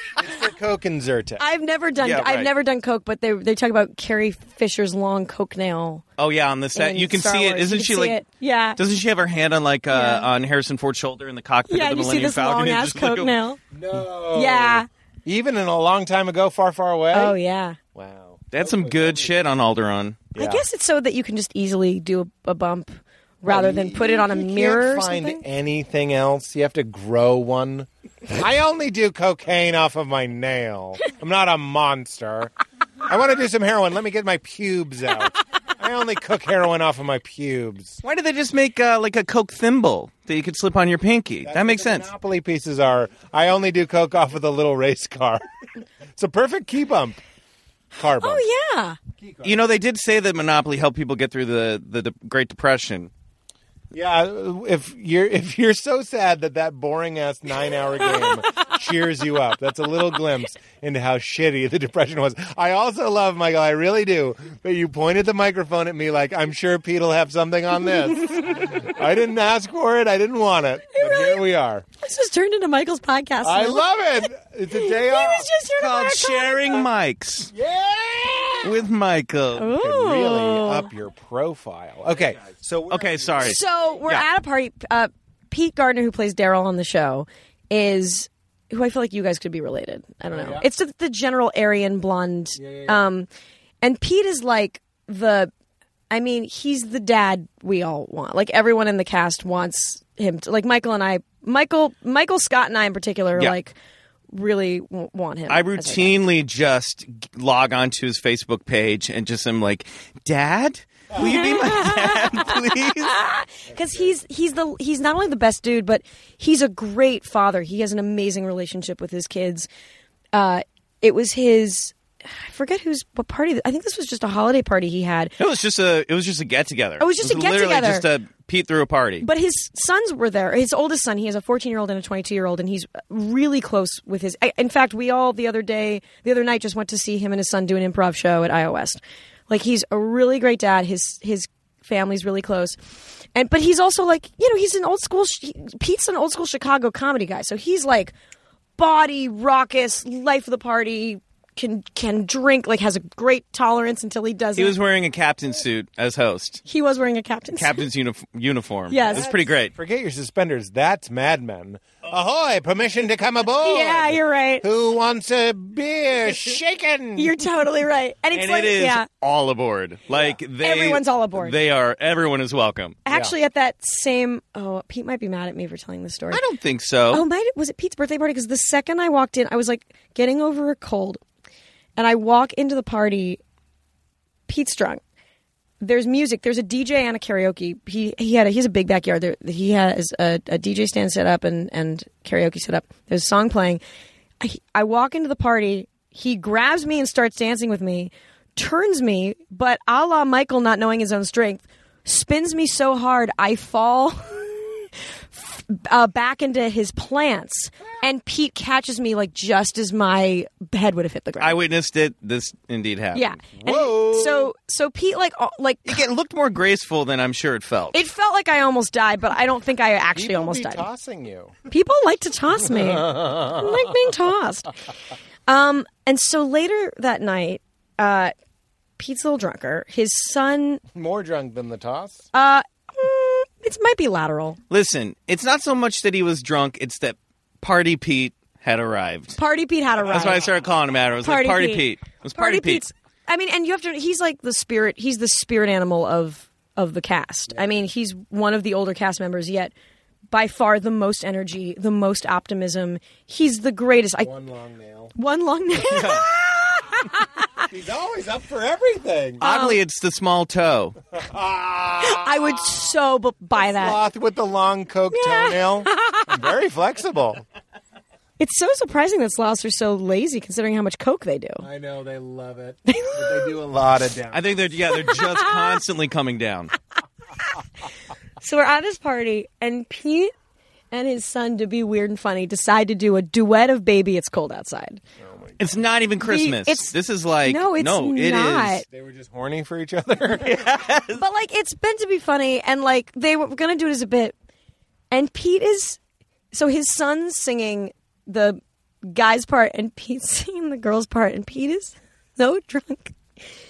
Coke and Zyrtec. I've never done. Yeah, I've right. never done coke, but they they talk about Carrie Fisher's long coke nail. oh yeah, on the set in you can Star see it. Wars. You Isn't can she see like? it. Yeah. Doesn't she have her hand on like uh, on Harrison Ford's shoulder in the cockpit yeah, of and you the see Millennium this Falcon? long and ass just, like, coke go- nail. no. Yeah. Even in a long time ago, far, far away. Oh yeah. Wow. That's some good shit on Alderon. I Yeah. guess it's so that you can just easily do a, a bump rather than put it on a You can't mirror or find something. anything else. You have to grow one. I only do cocaine off of my nail. I'm not a monster. I want to do some heroin. Let me get my pubes out. I only cook heroin off of my pubes. Why did they just make uh, like a coke thimble that you could slip on your pinky? that makes The sense. Monopoly pieces are. I only do coke off of the little race car. it's a perfect key bump. Car bump. Oh yeah. You know, they did say that Monopoly helped people get through the the de- Great Depression. Yeah, if you're if you're so sad that that boring ass nine hour game cheers you up, that's a little glimpse into how shitty the depression was. I also love Michael, I really do, but you pointed the microphone at me like I'm sure Pete'll have something on this. I didn't ask for it, I didn't want it, but here we are. This has turned into Michael's podcast. I love it. It's a day He off. was just here to Called wear a sharing mics yeah. with Michael. coat. Could Ooh. really up your profile. Okay, so we're- Okay, sorry. So we're Yeah. at a party. Uh, Pete Gardner, who plays Daryl on the show, is who I feel like you guys could be related. I don't know. It's the, the general Aryan blonde. Um, and Pete is like the. I mean, he's the dad we all want. Like everyone in the cast wants him. To, like Michael and I, Michael, Michael Scott and I in particular, Yeah. like really w- want him. I as our dad. routinely just g- log onto his Facebook page and just am like, Dad, will you be my dad, please? because he's he's the he's not only the best dude, but he's a great father. He has an amazing relationship with his kids. Uh, it was his. I forget whose what party. I think this was just a holiday party he had. No, it was just a it was just a get together. It was just a Literally get-together. just a Pete threw a party. But his sons were there. His oldest son, he has a 14 year old and a 22 year old, and he's really close with his. I, in fact, we all the other day, the other night, just went to see him and his son do an improv show at iOS. Like he's a really great dad. His his family's really close, and but he's also like you know he's an old school. Sh- Pete's an old school Chicago comedy guy, so he's like body raucous, life of the party. Can can drink like has a great tolerance until he doesn't. he was wearing a captain suit as host. he was wearing a captain's Captain's unif- uniform. Yes. It was pretty great. Forget your suspenders. That's Mad Men. Ahoy! Permission to come aboard. Yeah, you're right. Who wants a beer shaken? You're totally right, and it's And like it is yeah. all aboard. Like they Everyone's all aboard. They are everyone is welcome. Actually, at that same oh, Pete might be mad at me for telling this story. I don't think so. Oh, might it, was it Pete's birthday party? Because the second I walked in, I was like getting over a cold, and I walk into the party. Pete's drunk. There's music. There's a DJ and a karaoke. He he had a, he's a big backyard. There, he has a, a DJ stand set up and and karaoke set up. There's a song playing. I, I walk into the party. He grabs me and starts dancing with me. Turns me, but a la Michael, not knowing his own strength, spins me so hard I fall uh, back into his plants, and Pete catches me like just as my head would have hit the ground. I witnessed it. This indeed happened. yeah. And so so Pete like uh, like It looked more graceful than I'm sure it felt. it felt like I almost died, but I don't think I actually People almost be died. tossing you. People like to toss me. I like being tossed. Um, and so later that night, uh, Pete's a little drunker. His son, More drunk than the toss. uh, mm, it might be lateral. Listen, it's not so much that he was drunk; it's that Party Pete had arrived. Party Pete had a ride. That's why I started calling him out. I was Party like, "Party Pete. Pete." It was Party, Pete. Pete's- I mean, and you have to. He's like the spirit. He's the spirit animal of of the cast. I mean, he's one of the older cast members, yet by far the most energy, the most optimism. He's the greatest. I One long nail. one long nail. He's always up for everything. um, Oddly, it's the small toe. I would so b- buy that. Sloth with the long coke toenail. Very flexible. It's so surprising that sloths are so lazy, considering how much coke they do. I know they love it. but they do a lot of down. I think they're yeah, they're just constantly coming down. So we're at his party, and Pete and his son, to be weird and funny, decide to do a duet of "Baby It's Cold Outside." It's not even Christmas. it's- this is like no, it's it is. not. They were just horny for each other. But like, it's meant to be funny, and like they were gonna do it as a bit. And Pete is so his son's singing the guy's part, and Pete's singing the girl's part, and Pete is so drunk.